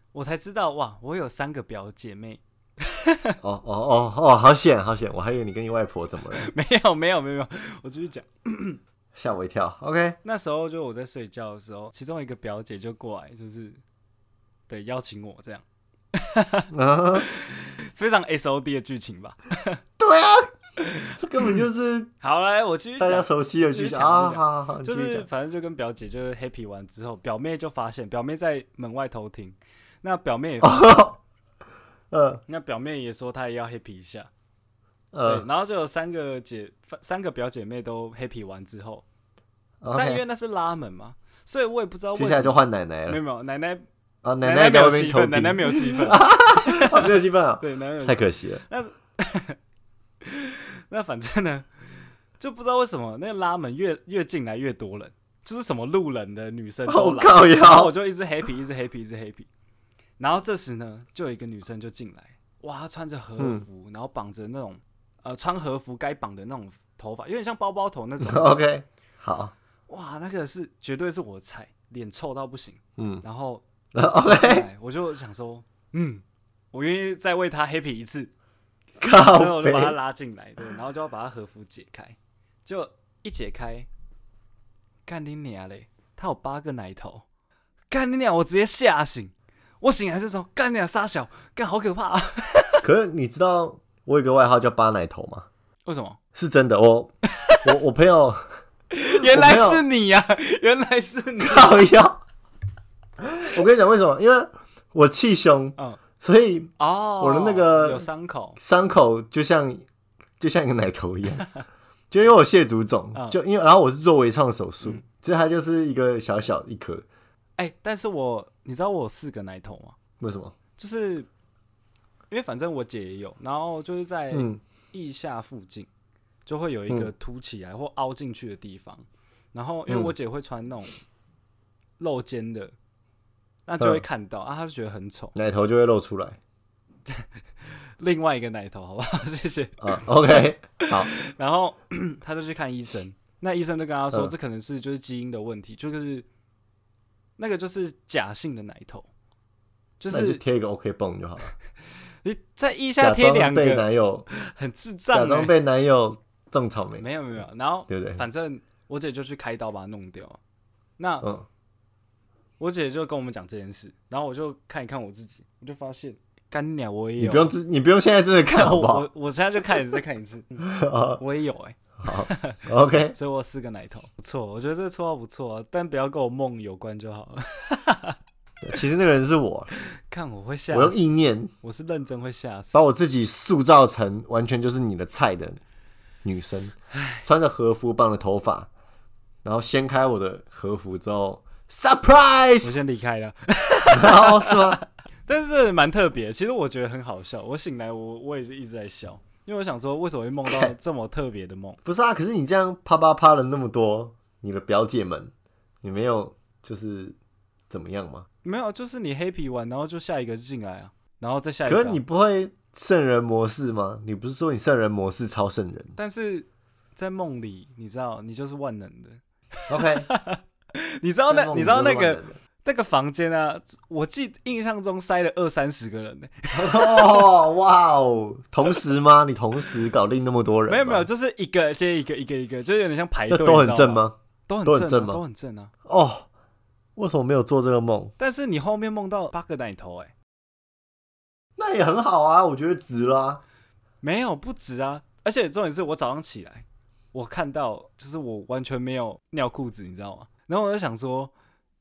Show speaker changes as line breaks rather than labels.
我才知道哇，我有三个表姐妹，
哦哦哦哦，好险好险，我还以为你跟你外婆怎么了，
没有没有没有，没有我继续讲。
吓我一跳。OK，
那时候就我在睡觉的时候，其中一个表姐就过来，就是对邀请我这样，
嗯。
非常 S O D 的剧情吧。
对啊，这根本就是
好来，我继续
大家
讲。
熟悉的剧
继续
情
讲
啊！
继续讲
好好好，你
就
继续
是
讲
反正就跟表姐就是 happy 完之后，表妹就发现，表妹在门外偷听，那表妹也发
哦
现，
呃
那表妹也说她也要 happy 一下，对，
呃
然后就有三个姐三个表姐妹都 happy 完之后，但因为
，OK，
那是拉门嘛，所以我也不知道为
接
什
下来就
么。
换奶奶
没有
了
没有，奶奶
啊！
奶
奶
没
在
有
外面
戏
偷
份，
听，
奶奶没有戏份，
啊 没有戏份啊，
对，奶奶没有戏
太
份。
可惜了。
那反正呢，就不知道为什么那个拉门越越进来越多人，就是什么路人的女生
我
都来，
靠
然后
呀
我！就一直 happy，一直 happy，一直 happy。然后这时呢，就有一个女生就进来，哇，她穿着和服，然后绑着那种呃穿和服该绑的那种头发，有点像包包头那种。
OK，好，
哇，那个是绝对是我的菜，脸臭到不行。
嗯
然后走进
，OK，
来，我就想说，嗯，我愿意再为她 happy 一次。然后
靠
我就把他
背，
拉进来，对，然后就要把他和服解开，就一解开，干你娘嘞！他有八个奶头，干你娘！我直接吓醒，我醒来就说干你娘傻小，干好可怕、啊！
可是你知道我有个外号叫八奶头吗？
为什么？
是真的，我我我朋友。
原来是你呀、原来是你
靠腰。我跟你讲为什么？因为我气胸，
嗯，
所以
哦，
我的那个
有伤口，
伤口就像就像一个奶头一样。 就因为我蟹足肿，
嗯
就因为然后我是做微创手术
嗯，
所以它就是一个小小一颗。
哎、但是我你知道我有四个奶头吗？
为什么？
就是因为反正我姐也有，然后就是在
嗯，
腋下附近就会有一个
嗯
凸起来或凹进去的地方。然后因为
嗯
我姐会穿那种露肩的，那就会
嗯
看到啊，她就觉得很丑。
奶头就会露出来
另外一个奶头，好不好？ 谢谢。
啊。OK，好，
哎然后 她就去看医生，那医生就跟她说，
嗯
这可能是就是基因的问题，就是那个就是假性的奶头，就
那你
是
贴一个 OK 泵就好了。
你在腋下
假
贴两
装被
个，
男友，
很智障、
假装
欸。
被男友种草莓，
没有没有没有，然后
对不对？
反正我姐就去开刀把它弄掉。那
嗯，
我姐就跟我们讲这件事，然后我就看一看我自己，我就发现干鸟我也有，
你不用自，你不用现在真的看好不好
我我现在就开始再看一 次，我也有哎、
哦？OK，
所以我有四个奶头，不错，我觉得这个绰号不错、啊，但不要跟我梦有关就好了。
其实那个人是我，
看我会吓
我用意
死，
念
我是认真会吓死
把。我自己塑造成完全就是你的菜的女生，穿着和服绑着头发，然后掀开我的和服之后
我
，surprise，
先离开了，
然后 是吗？
但是这蛮特别，其实我觉得很好笑。我醒来我我也是一直在笑，因为我想说为什么会梦 到这么特别的梦？
不是啊，可是你这样啪啪啪了那么多，你的表姐们，你没有就是怎么样吗？
没有，啊就是你黑皮完，然后就下一个进来啊，然后再下一个
可
啊、
是你不会圣人模式吗？你不是说你圣人模式超圣人
但是在梦里，你知道，你就是万能的。
？OK，
你知道那你知道那个
个
那个房间啊？我记印象中塞了二三十个人呢、
哦哇哦，同时吗？你同时搞定那么多人吗？
没有没有，就是一个接一个，一个一个，就是有点像排
那
队，
都很
你知道
正
吗？
吗？
都很
都很
正
正
啊，
吗
都很正啊。
哦，为什么没有做这个梦？
但是你后面梦到八个奶头、哎，
那也很好啊，我觉得值啦。
没有不止啊！而且重点是我早上起来，我看到就是我完全没有尿裤子，你知道吗？然后我就想说，